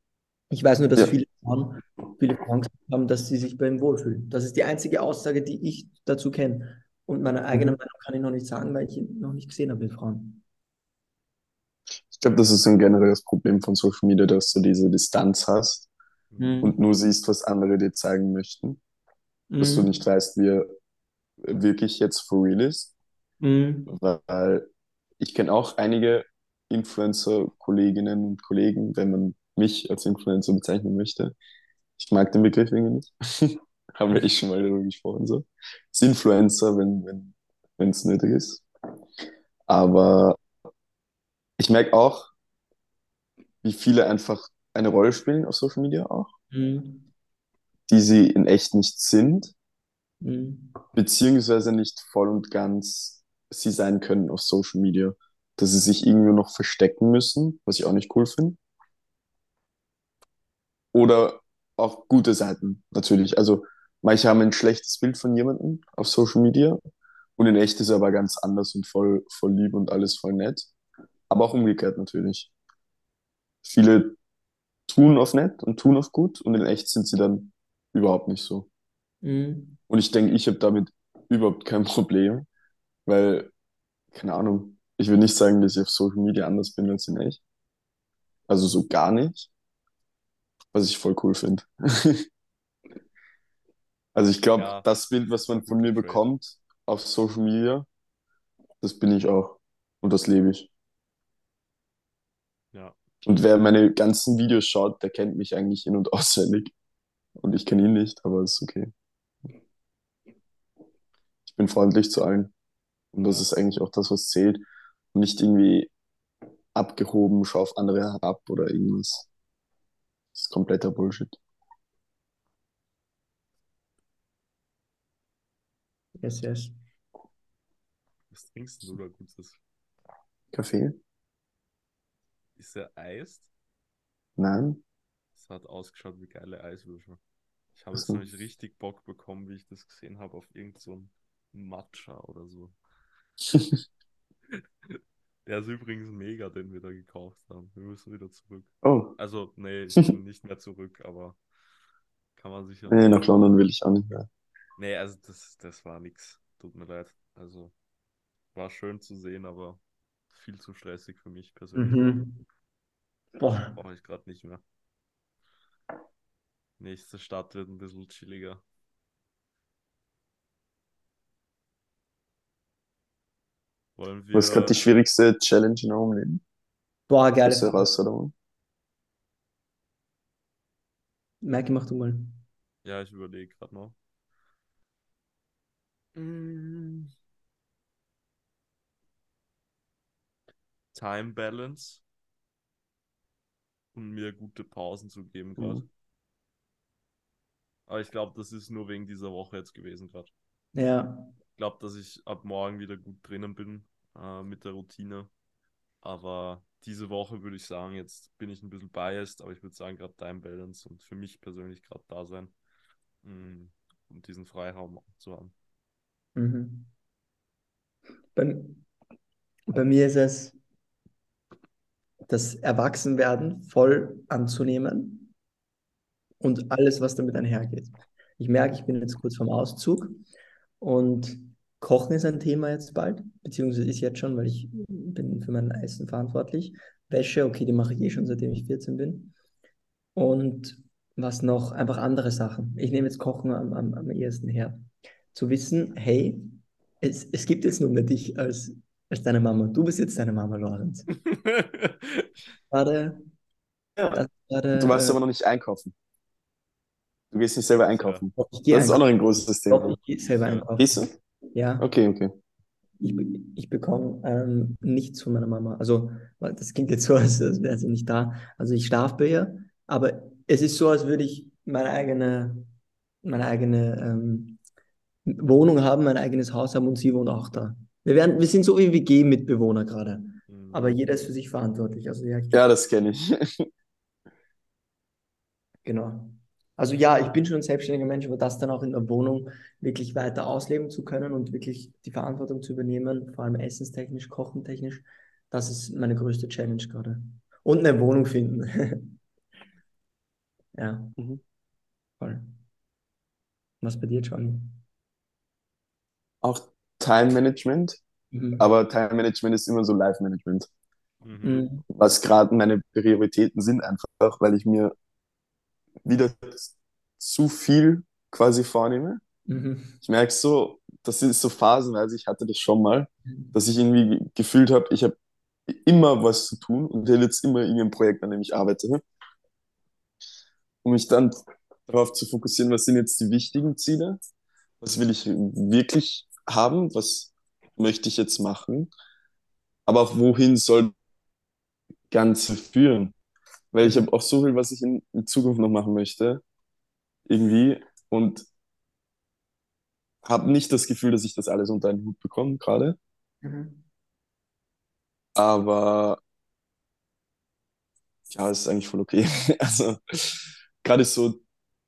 Ich weiß nur, dass Ja. viele Frauen, viele Frauen gesagt haben, dass sie sich bei ihm wohlfühlen. Das ist die einzige Aussage, die ich dazu kenne. Und meine eigene Mhm. Meinung kann ich noch nicht sagen, weil ich ihn noch nicht gesehen habe mit Frauen. Ich glaube, das ist ein generelles Problem von Social Media, dass du diese Distanz hast Mhm. und nur siehst, was andere dir zeigen möchten. Dass du Mhm. nicht weißt, wie er wirklich jetzt for real ist. Mhm. Weil ich kenne auch einige Influencer-Kolleginnen und Kollegen, wenn man mich als Influencer bezeichnen möchte. Ich mag den Begriff irgendwie nicht. Haben wir eh schon mal darüber gesprochen, so. Das Influencer, wenn, wenn, wenn es nötig ist. Aber ich merke auch, wie viele einfach eine Rolle spielen auf Social Media auch, Mhm. die sie in echt nicht sind, Mhm. beziehungsweise nicht voll und ganz sie sein können auf Social Media. Dass sie sich irgendwie noch verstecken müssen, was ich auch nicht cool finde. Oder auch gute Seiten, natürlich. Also manche haben ein schlechtes Bild von jemandem auf Social Media und in echt ist er aber ganz anders und voll, voll lieb und alles voll nett. Aber auch umgekehrt natürlich. Viele tun auf nett und tun auf gut und in echt sind sie dann überhaupt nicht so. Mhm. Und ich denke, ich habe damit überhaupt kein Problem, weil, keine Ahnung, ich will nicht sagen, dass ich auf Social Media anders bin als in echt. Also so gar nicht, was ich voll cool finde. Also ich glaube, Ja, das Bild, was man von mir bekommt auf Social Media, das bin ich auch und das lebe ich. Ja. Und wer meine ganzen Videos schaut, der kennt mich eigentlich in- und auswendig. Und ich kenne ihn nicht, aber ist okay. Ich bin freundlich zu allen. Und das ist eigentlich auch das, was zählt. Und nicht irgendwie abgehoben, schau auf andere herab oder irgendwas. Das ist kompletter Bullshit. Yes, yes. Was trinkst du da Gutes? Kaffee? Ist er eist? Nein? Das hat ausgeschaut wie geile Eiswürfel. Ich habe jetzt nämlich richtig Bock bekommen, wie ich das gesehen habe, auf irgend so Matcha oder so. Der ist übrigens mega, den wir da gekauft haben. Wir müssen wieder zurück. Oh, Also, nee, ich bin nicht mehr zurück, aber kann man sich ja. nee, nach London will ich auch nicht mehr. Nee, also das, das war nix. Tut mir leid. Also war schön zu sehen, aber viel zu stressig für mich persönlich. Mhm. Boah. Brauche ich gerade nicht mehr. Nächste Stadt wird ein bisschen chilliger. Wollen wir. Was ist gerade die schwierigste Challenge in eurem Leben? Boah, geile Größte Frage. Herausforderung? Merke, mach du mal. Ja, ich überlege gerade noch. Mm. Time Balance. Und mir gute Pausen zu geben gerade. Mhm. Aber ich glaube, das ist nur wegen dieser Woche jetzt gewesen gerade. Ja. Ich glaube, dass ich ab morgen wieder gut drinnen bin äh, mit der Routine. Aber diese Woche würde ich sagen, jetzt bin ich ein bisschen biased, aber ich würde sagen, gerade Time Balance und für mich persönlich gerade da sein, mm, um diesen Freiraum zu haben. Mhm. Bei, bei mir ist es das Erwachsenwerden voll anzunehmen und alles, was damit einhergeht. Ich merke, ich bin jetzt kurz vorm Auszug und Kochen ist ein Thema jetzt bald, beziehungsweise ist jetzt schon, weil ich bin für mein Essen verantwortlich. Wäsche, okay, die mache ich eh schon, seitdem ich 14 bin. Und was noch? Einfach andere Sachen. Ich nehme jetzt Kochen am, am, am ehesten her. Zu wissen, hey, es, es gibt jetzt nur mehr dich als, als deine Mama. Du bist jetzt deine Mama, Lorenz. Gerade, Ja. gerade, Du warst äh, aber noch nicht einkaufen. Du gehst nicht selber einkaufen. gehe Das ist auch noch ein großes Thema. ich gehe selber einkaufen. Gehst du? Ja, Okay, okay. ich, ich bekomme ähm, nichts von meiner Mama. Also, das klingt jetzt so, als, als wäre sie nicht da. Also, ich schlafe bei ihr, aber es ist so, als würde ich meine eigene, meine eigene ähm, Wohnung haben, mein eigenes Haus haben und sie wohnt auch da. Wir werden, wir sind so wie WG-Mitbewohner gerade, Mm, aber jeder ist für sich verantwortlich. Also, ja, Ja, das kenne ich. genau. Also, ja, ich bin schon ein selbstständiger Mensch, aber das dann auch in der Wohnung wirklich weiter ausleben zu können und wirklich die Verantwortung zu übernehmen, vor allem essenstechnisch, kochentechnisch, das ist meine größte Challenge gerade. Und eine Wohnung finden. Ja, Mhm. voll. Was bei dir, Johnny? Auch Time Management, Mhm. aber Time Management ist immer so Life Management. mhm. Mhm. Was gerade meine Prioritäten sind, einfach, weil ich mir wieder zu viel quasi vornehme. Mhm. Ich merke so, das ist so phasenweise, ich hatte das schon mal, dass ich irgendwie gefühlt habe, ich habe immer was zu tun und will jetzt immer irgendein Projekt, an dem ich arbeite. Um mich dann darauf zu fokussieren, was sind jetzt die wichtigen Ziele? Was will ich wirklich haben? Was möchte ich jetzt machen? Aber auch wohin soll das Ganze führen? Weil ich habe auch so viel, was ich in, in Zukunft noch machen möchte, irgendwie, und habe nicht das Gefühl, dass ich das alles unter einen Hut bekomme gerade. Mhm. Aber ja, es ist eigentlich voll okay. Also gerade so